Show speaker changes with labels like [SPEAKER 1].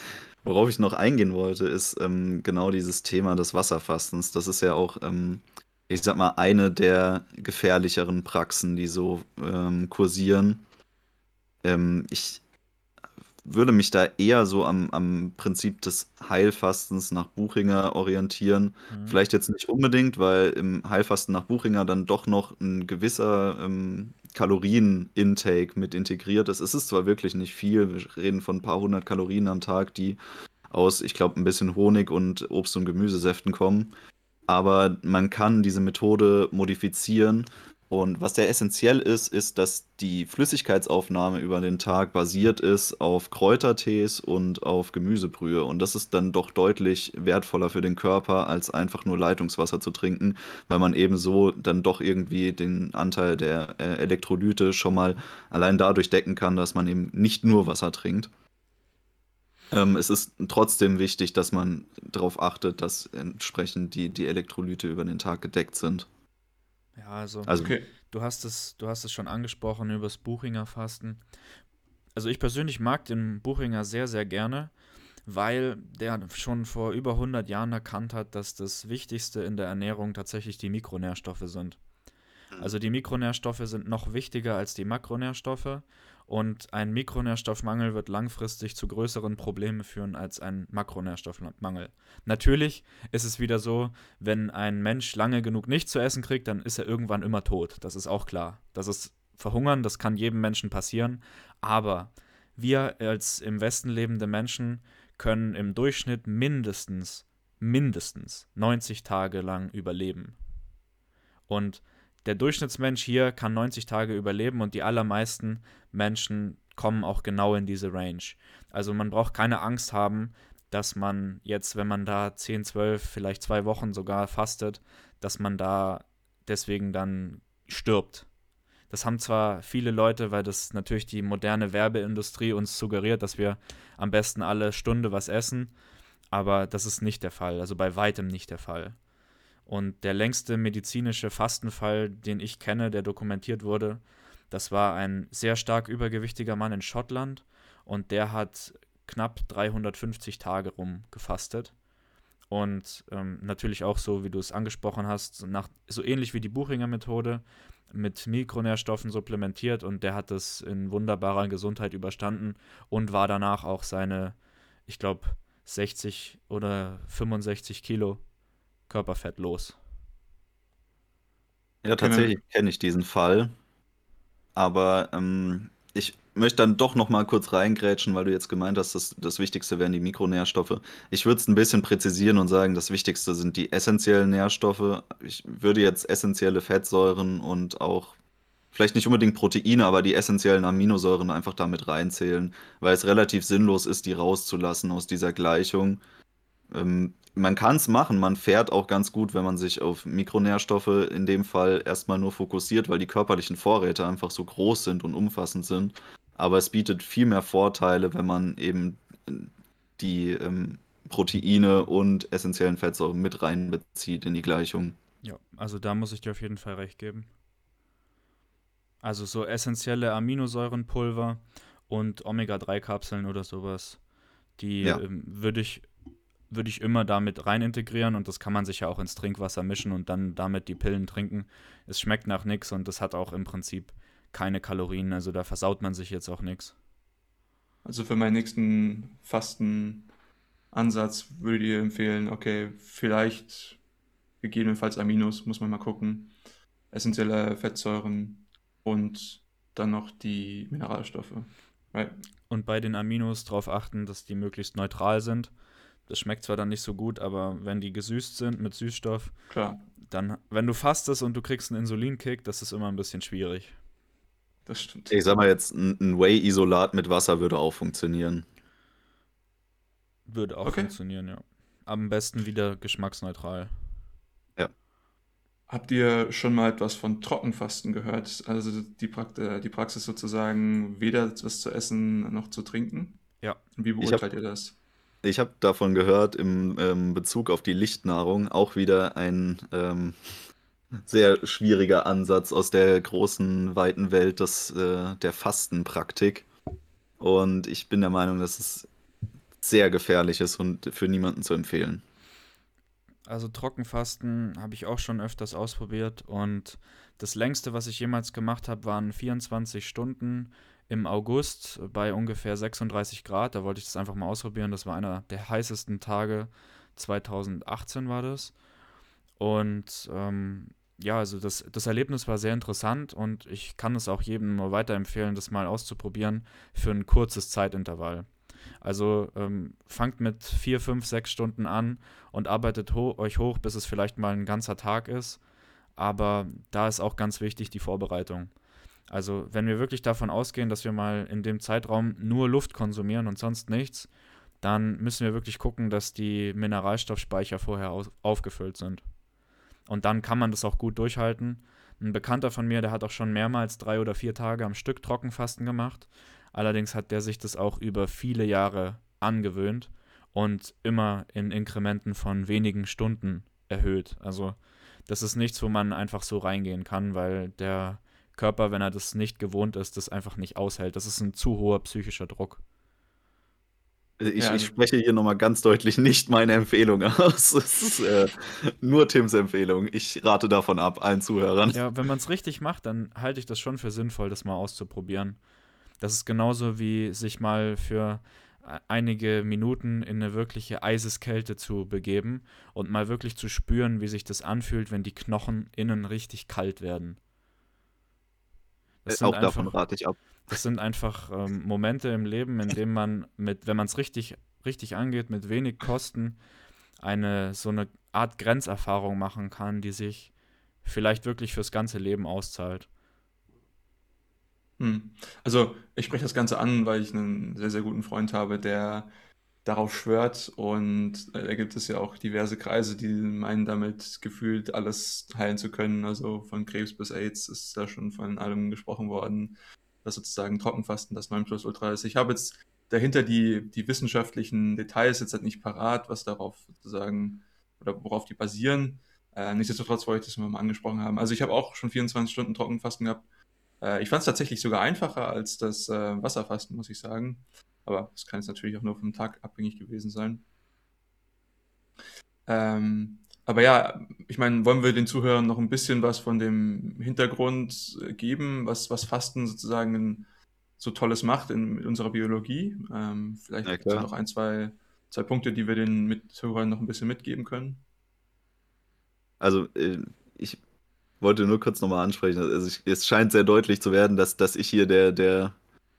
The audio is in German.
[SPEAKER 1] Worauf ich noch eingehen wollte, ist ähm, genau dieses Thema des Wasserfastens. Das ist ja auch ähm, ich sag mal, eine der gefährlicheren Praxen, die so ähm, kursieren. Ähm, ich würde mich da eher so am, am Prinzip des Heilfastens nach Buchinger orientieren. Mhm. Vielleicht jetzt nicht unbedingt, weil im Heilfasten nach Buchinger dann doch noch ein gewisser ähm, Kalorien-Intake mit integriert ist. Es ist zwar wirklich nicht viel, wir reden von ein paar hundert Kalorien am Tag, die aus, ich glaube, ein bisschen Honig und Obst- und Gemüsesäften kommen aber man kann diese Methode modifizieren. Und was sehr essentiell ist, ist, dass die Flüssigkeitsaufnahme über den Tag basiert ist auf Kräutertees und auf Gemüsebrühe. Und das ist dann doch deutlich wertvoller für den Körper, als einfach nur Leitungswasser zu trinken, weil man eben so dann doch irgendwie den Anteil der äh, Elektrolyte schon mal allein dadurch decken kann, dass man eben nicht nur Wasser trinkt. Ähm, es ist trotzdem wichtig, dass man darauf achtet, dass entsprechend die, die Elektrolyte über den Tag gedeckt sind.
[SPEAKER 2] Ja, also, also okay. du, hast es, du hast es schon angesprochen über das Buchinger Fasten. also ich persönlich mag den Buchinger sehr, sehr gerne, weil der schon vor über 100 Jahren erkannt hat, dass das Wichtigste in der Ernährung tatsächlich die Mikronährstoffe sind. Mhm. Also die Mikronährstoffe sind noch wichtiger als die Makronährstoffe und ein Mikronährstoffmangel wird langfristig zu größeren Problemen führen als ein Makronährstoffmangel. Natürlich ist es wieder so, wenn ein Mensch lange genug nicht zu essen kriegt, dann ist er irgendwann immer tot. Das ist auch klar. Das ist Verhungern, das kann jedem Menschen passieren. Aber wir als im Westen lebende Menschen können im Durchschnitt mindestens, mindestens 90 Tage lang überleben. Und der Durchschnittsmensch hier kann 90 Tage überleben und die allermeisten Menschen kommen auch genau in diese Range. Also man braucht keine Angst haben, dass man jetzt, wenn man da 10, 12, vielleicht zwei Wochen sogar fastet, dass man da deswegen dann stirbt. Das haben zwar viele Leute, weil das natürlich die moderne Werbeindustrie uns suggeriert, dass wir am besten alle Stunde was essen, aber das ist nicht der Fall, also bei weitem nicht der Fall. Und der längste medizinische Fastenfall, den ich kenne, der dokumentiert wurde, das war ein sehr stark übergewichtiger Mann in Schottland und der hat knapp 350 Tage rum gefastet. Und ähm, natürlich auch so, wie du es angesprochen hast, nach, so ähnlich wie die Buchinger Methode mit Mikronährstoffen supplementiert und der hat das in wunderbarer Gesundheit überstanden und war danach auch seine, ich glaube, 60 oder 65 Kilo Körperfett los.
[SPEAKER 1] Ja, tatsächlich kenne ich diesen Fall. Aber ähm, ich möchte dann doch noch mal kurz reingrätschen, weil du jetzt gemeint hast, dass das Wichtigste wären die Mikronährstoffe. Ich würde es ein bisschen präzisieren und sagen, das Wichtigste sind die essentiellen Nährstoffe. Ich würde jetzt essentielle Fettsäuren und auch vielleicht nicht unbedingt Proteine, aber die essentiellen Aminosäuren einfach damit reinzählen, weil es relativ sinnlos ist, die rauszulassen aus dieser Gleichung. Ähm, man kann es machen, man fährt auch ganz gut, wenn man sich auf Mikronährstoffe in dem Fall erstmal nur fokussiert, weil die körperlichen Vorräte einfach so groß sind und umfassend sind. Aber es bietet viel mehr Vorteile, wenn man eben die ähm, Proteine und essentiellen Fettsäuren mit reinbezieht in die Gleichung.
[SPEAKER 2] Ja, also da muss ich dir auf jeden Fall recht geben. Also so essentielle Aminosäurenpulver und Omega-3-Kapseln oder sowas, die ja. ähm, würde ich würde ich immer damit rein integrieren und das kann man sich ja auch ins Trinkwasser mischen und dann damit die Pillen trinken. Es schmeckt nach nichts und es hat auch im Prinzip keine Kalorien, also da versaut man sich jetzt auch nichts.
[SPEAKER 3] Also für meinen nächsten Fastenansatz würde ich empfehlen, okay, vielleicht gegebenenfalls Aminos, muss man mal gucken, essentielle Fettsäuren und dann noch die Mineralstoffe.
[SPEAKER 2] Right? Und bei den Aminos darauf achten, dass die möglichst neutral sind das schmeckt zwar dann nicht so gut, aber wenn die gesüßt sind mit Süßstoff,
[SPEAKER 3] Klar.
[SPEAKER 2] dann, wenn du fastest und du kriegst einen Insulinkick, das ist immer ein bisschen schwierig.
[SPEAKER 1] Das stimmt. Ich sag mal jetzt, ein Whey-Isolat mit Wasser würde auch funktionieren.
[SPEAKER 2] Würde auch okay. funktionieren, ja. Am besten wieder geschmacksneutral.
[SPEAKER 1] Ja.
[SPEAKER 3] Habt ihr schon mal etwas von Trockenfasten gehört? Also die, Prakt die Praxis sozusagen, weder etwas zu essen noch zu trinken?
[SPEAKER 2] Ja.
[SPEAKER 3] Wie beurteilt ihr das?
[SPEAKER 1] Ich habe davon gehört im ähm, Bezug auf die Lichtnahrung auch wieder ein ähm, sehr schwieriger Ansatz aus der großen, weiten Welt des, äh, der Fastenpraktik. Und ich bin der Meinung, dass es sehr gefährlich ist und für niemanden zu empfehlen.
[SPEAKER 2] Also Trockenfasten habe ich auch schon öfters ausprobiert und das längste, was ich jemals gemacht habe, waren 24 Stunden im August bei ungefähr 36 Grad. Da wollte ich das einfach mal ausprobieren. Das war einer der heißesten Tage. 2018 war das. Und ähm, ja, also das, das Erlebnis war sehr interessant und ich kann es auch jedem nur weiterempfehlen, das mal auszuprobieren für ein kurzes Zeitintervall. Also ähm, fangt mit vier, fünf, sechs Stunden an und arbeitet ho euch hoch, bis es vielleicht mal ein ganzer Tag ist. Aber da ist auch ganz wichtig die Vorbereitung. Also wenn wir wirklich davon ausgehen, dass wir mal in dem Zeitraum nur Luft konsumieren und sonst nichts, dann müssen wir wirklich gucken, dass die Mineralstoffspeicher vorher aufgefüllt sind. Und dann kann man das auch gut durchhalten. Ein Bekannter von mir, der hat auch schon mehrmals drei oder vier Tage am Stück Trockenfasten gemacht. Allerdings hat der sich das auch über viele Jahre angewöhnt und immer in Inkrementen von wenigen Stunden erhöht. Also das ist nichts, wo man einfach so reingehen kann, weil der Körper, wenn er das nicht gewohnt ist, das einfach nicht aushält. Das ist ein zu hoher psychischer Druck.
[SPEAKER 1] Ich, ja, ich spreche hier nochmal ganz deutlich nicht meine Empfehlung aus. Es ist äh, nur Tims Empfehlung. Ich rate davon ab, allen Zuhörern.
[SPEAKER 2] Ja, wenn man es richtig macht, dann halte ich das schon für sinnvoll, das mal auszuprobieren. Das ist genauso wie sich mal für e-, einige Minuten in eine wirkliche Eiseskälte zu begeben und mal wirklich zu spüren, wie sich das anfühlt, wenn die Knochen innen richtig kalt werden.
[SPEAKER 1] Das äh, auch einfach, davon rate ich ab.
[SPEAKER 2] Das sind einfach ähm, Momente im Leben, in denen man mit, wenn man es richtig, richtig angeht, mit wenig Kosten eine so eine Art Grenzerfahrung machen kann, die sich vielleicht wirklich fürs ganze Leben auszahlt.
[SPEAKER 3] Hm. Also ich spreche das Ganze an, weil ich einen sehr, sehr guten Freund habe, der darauf schwört und äh, da gibt es ja auch diverse Kreise, die meinen damit gefühlt alles heilen zu können. Also von Krebs bis AIDS ist da schon von allem gesprochen worden. Das sozusagen Trockenfasten, das 9 plus Ultra ist. Ich habe jetzt dahinter die, die wissenschaftlichen Details jetzt halt nicht parat, was darauf sozusagen oder worauf die basieren. Äh, nichtsdestotrotz wollte ich das mal angesprochen haben. Also ich habe auch schon 24 Stunden Trockenfasten gehabt. Äh, ich fand es tatsächlich sogar einfacher als das äh, Wasserfasten, muss ich sagen. Aber das kann jetzt natürlich auch nur vom Tag abhängig gewesen sein. Ähm, aber ja, ich meine, wollen wir den Zuhörern noch ein bisschen was von dem Hintergrund geben, was, was Fasten sozusagen so Tolles macht in, in unserer Biologie? Ähm, vielleicht ja, noch ein, zwei, zwei Punkte, die wir den Mithörern noch ein bisschen mitgeben können.
[SPEAKER 1] Also, äh, ich wollte nur kurz nochmal ansprechen. Also, ich, es scheint sehr deutlich zu werden, dass, dass ich hier der, der